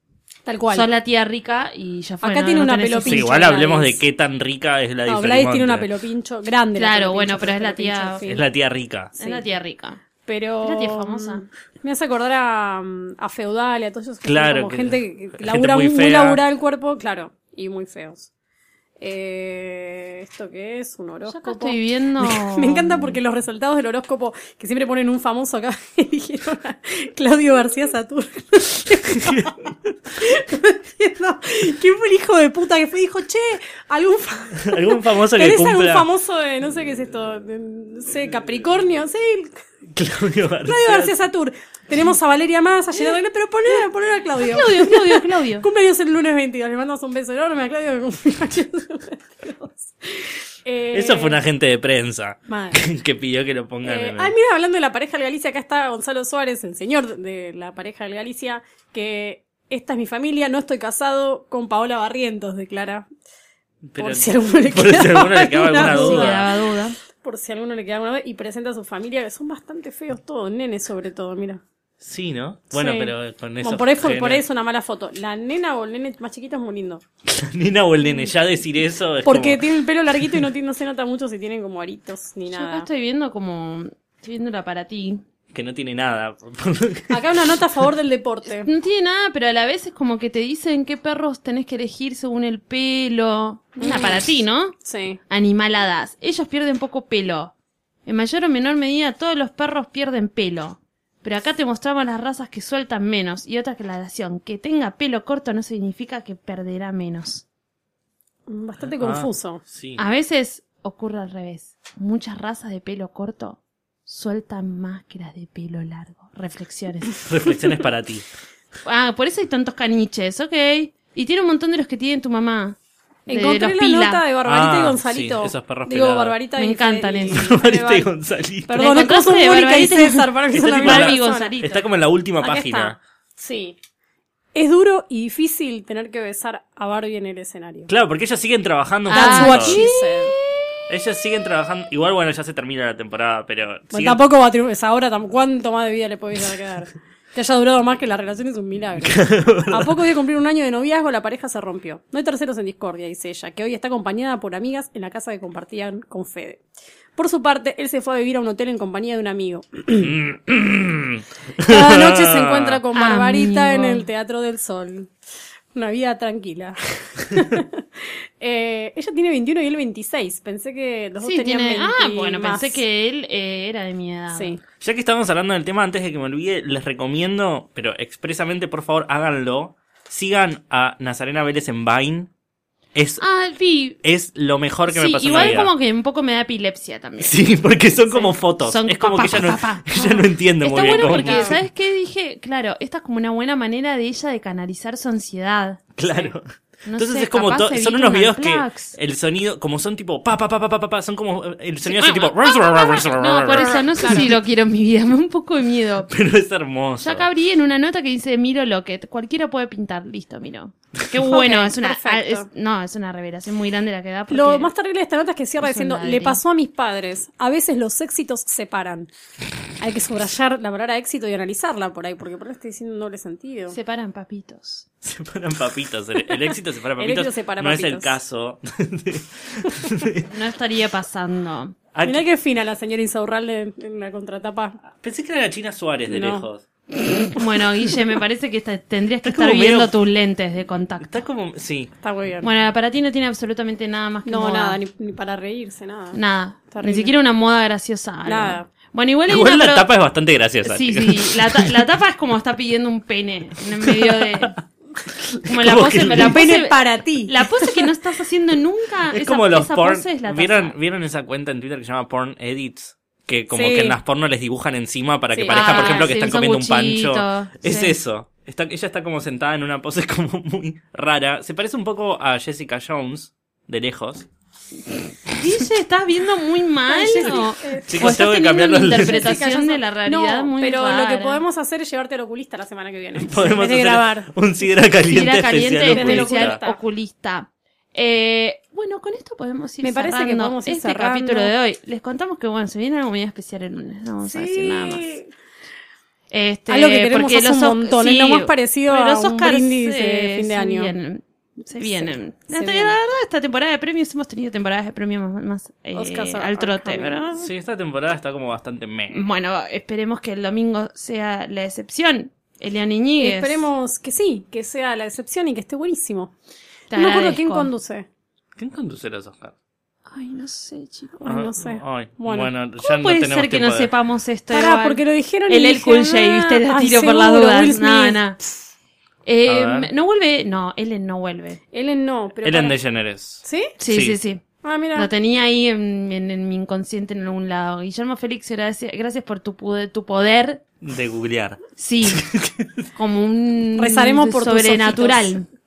Tal cual. sos la tía rica y ya fue. Acá no- tiene no una tenés pelopincha. Sí, igual hablemos de Gladys. qué tan rica es la de no, Gladys tiene una Felimonte. pelopincho grande. la Claro, pelopincho, bueno, pero es la tía- pelopincho, en fin. Es la tía rica. Es la tía rica. Pero. Era tía famosa. mm, Me hace acordar a, mm, a Feudal y a todos esos. que son Claro, como que- gente que gente labura muy muy, muy fea. laburada el cuerpo, claro. Y muy feos. Eh, ¿Esto qué es? ¿Un Yo acá horóscopo? estoy viendo. Me encanta porque los resultados del horóscopo, que siempre ponen un famoso acá, y dijeron a Claudio García Saturno. No, ¿Quién fue el hijo de puta que fue? y Dijo, che, algún, fa- Algún famoso que ¿tenés algún cumpla famoso de, no sé qué es esto, de, no sé, Capricornio? Sí, Claudio García. Claudio García Satur. Tenemos a Valeria Massa, a Gerardo Iglesias, pero poner, poner a Claudio. Claudio, Claudio, Claudio. Cumpleaños el lunes 22. Le mandamos un beso enorme a Claudio que cumpleaños el lunes 22. Eh, Eso fue un agente de prensa Madre. que pidió que lo pongan Eh, en el- ay, mira, hablando de la pareja de Galicia, acá está Gonzalo Suárez, el señor de la pareja de Galicia, que Esta es mi familia, no estoy casado con Paola Barrientos, declara. Pero- por si a alguno le por si a quedaba alguno le quedaba alguna alguna Sí, duda. duda. quedaba duda. Por si alguno le queda alguna vez. Y presenta a su familia, que son bastante feos todos, nenes sobre todo, mira. Sí, ¿no? Bueno, Sí. pero con eso. Bueno, por, ahí fue- por ahí es una mala foto. La nena o el nene más chiquito es muy lindo. Nena o el nene, ya decir eso. Es Porque como- tiene el pelo larguito y no, tiene- no se nota mucho si tienen como aritos ni Yo acá nada. estoy viendo como. Estoy viéndola para ti. que no tiene nada. Acá una nota a favor del deporte. No tiene nada, pero a la vez es como que te dicen qué perros tenés que elegir según el pelo. Una para ti, ¿no? Sí. Animaladas. Ellos pierden poco pelo. En mayor o menor medida todos los perros pierden pelo. Pero acá te mostramos las razas que sueltan menos. Y otra aclaración, que tenga pelo corto no significa que perderá menos. Bastante confuso. Ah, sí. A veces ocurre al revés. Muchas razas de pelo corto sueltan más que las de pelo largo. Reflexiones. Reflexiones para ti. Ah, por eso hay tantos caniches, ok. Y tiene un montón de los que tiene tu mamá. De Encontré los la pila. nota de Barbarita y Ah, Gonzalito. sí, esos perros Digo, pelados. Barbarita y Me encantan y- esos. Marita y Bar- Gonzalito. Perdón, Me no encontraste son de Mónica y Barbarita y- César para que Está son la tipo misma la- Barbie persona. Gonzalito. Está como en la última Acá página. está. Sí. Es duro y difícil tener que besar a Barbie en el escenario. Claro, porque ellos siguen trabajando Ah, That's what juntos. she said. Ellos siguen trabajando. Igual, bueno, ya se termina la temporada, pero. Bueno, siguen- tampoco va a triunfar. esa hora, tam- ¿cuánto más de vida le podéis llegar a quedar? Que haya durado más que la relación es un milagro. a poco de cumplir un año de noviazgo, la pareja se rompió. No hay terceros en discordia, dice ella, que hoy está acompañada por amigas en la casa que compartían con Fede. Por su parte, él se fue a vivir a un hotel en compañía de un amigo. Cada noche se encuentra con Barbarita Ah, Amigo. en el Teatro del Sol. Una vida tranquila. Eh, ella tiene 21 y él 26. Pensé que los dos Sí, tenían tiene. 20 Ah, y bueno, más. pensé que él eh, era de mi edad. Sí. Ya que estamos hablando del tema, antes de que me olvide, les recomiendo, pero expresamente, por favor, háganlo. Sigan a Nazarena Vélez en Vine. Es, Ah, vi. es lo mejor que me Sí, pasó igual en la vida. como que un poco me da epilepsia también. Sí, porque son como fotos. Son es como pa, que pa, ya no, pa, pa. ya no entiendo Está muy bien bueno cómo porque, funciona. ¿sabes qué? Dije, claro, esta es como una buena manera de ella de canalizar su ansiedad. Claro. No Entonces sé, es como capaz to- se son evita unos un videos que unplugs. el sonido, como son tipo pa pa pa pa pa pa, pa, son como el sonido Sí, hace tipo No, por eso no sé si lo quiero en mi vida, me da un poco de miedo. pero es hermoso. Ya acá abrí en una nota que dice Miro Locket, cualquiera puede pintar, listo, Miro. Qué bueno, Ok, es una ah, perfecto. es- no, es una revelación muy grande la que da porque Lo más terrible de esta nota es que cierra es un diciendo, ladrillo. le pasó a mis padres. A veces los éxitos separan. Hay que subrayar la palabra éxito y analizarla por ahí, porque por ahí estoy diciendo un doble sentido. separan papitos. Se paran papitos. El, el éxito se para El papitos. éxito se para no es el papitos. caso. No estaría pasando. Aquí- Mirá qué fina la señora Insaurralde en la contratapa. Pensé que era la China Suárez de No. lejos. Bueno, Guille, me parece que esta- tendrías que Está estar como medio- viendo tus lentes de contacto. Está como. Sí. Está muy bien. Bueno, para ti no tiene absolutamente nada más que no, moda. nada, ni, ni para reírse, nada. Nada. Terrible. Ni siquiera una moda graciosa. algo. Nada. Bueno, igual hay Igual una la pro- tapa es bastante graciosa. Sí, tipo. sí. La, ta- la tapa es como está pidiendo un pene en el medio de. Como la Como pose. que la el pose- pene para ti. La pose que no estás haciendo nunca. Es Ah, esa- como los esa porn. pose es la taza. ¿Vieron, ¿Vieron esa cuenta en Twitter que se llama Porn Edits? Que como Sí. que en las porno les dibujan encima para que Sí. parezca, por Ah, ejemplo, que sí, están un comiendo un sanguchito, pancho. Es sí. eso. Está, ella está como sentada en una pose como muy rara. Se parece un poco a Jessica Jones, de lejos. Guille, estás viendo muy mal. Ay, Jessy, o- eh, Chicos, o estás tengo que teniendo cambiar una los lentes. interpretación de la realidad no, muy pero lo que rara. podemos hacer es llevarte al oculista la semana que viene. Podemos En vez de hacer grabar. un sidra caliente, Sidra caliente especial desde el oculista. oculista. oculista. Eh, bueno, con esto podemos ir Me parece que cerrando podemos ir este cerrando. capítulo de hoy. Les contamos que bueno, se viene algo muy especial el lunes, no vamos a decir Sí. nada más. Este, Algo que queremos porque hace un Os- montón, es lo más parecido pero a los un Oscars, brindis de eh, fin de se año. vienen, se vienen. se la, la vienen. verdad, esta temporada de premios hemos tenido temporadas de premios más, más, eh, Oscars are- al trote, are coming. ¿verdad? Sí, esta temporada está como bastante meh. Bueno, esperemos que el domingo sea la excepción. Elian Iñiguez. Esperemos que sí, que sea la excepción y que esté buenísimo. Te no me acuerdo agradezco. quién conduce. ¿Quién conduce los Oscars? Ay, no sé, chicos. Ay, Ah, no sé. Ay, bueno, Bueno. ya ¿Cómo no puede tenemos ser que tiempo no de- sepamos esto? Pará, igual? porque lo dijeron El y El dije, Cool J, ah, ¿viste? Las ay, tiro por las seguro, Will dudas. Smith. No, no. Eh, A ver. no vuelve. No, Ellen no vuelve. Ellen no, pero Ellen para- DeGeneres. ¿Sí? Sí, sí, Sí. sí. Ah, mira. Lo tenía ahí en, en- en mi inconsciente en algún lado. Guillermo Félix, gracias, gracias por tu, pude- tu poder. De googlear. Sí. Como un. Rezaremos por tus Sobrenatural.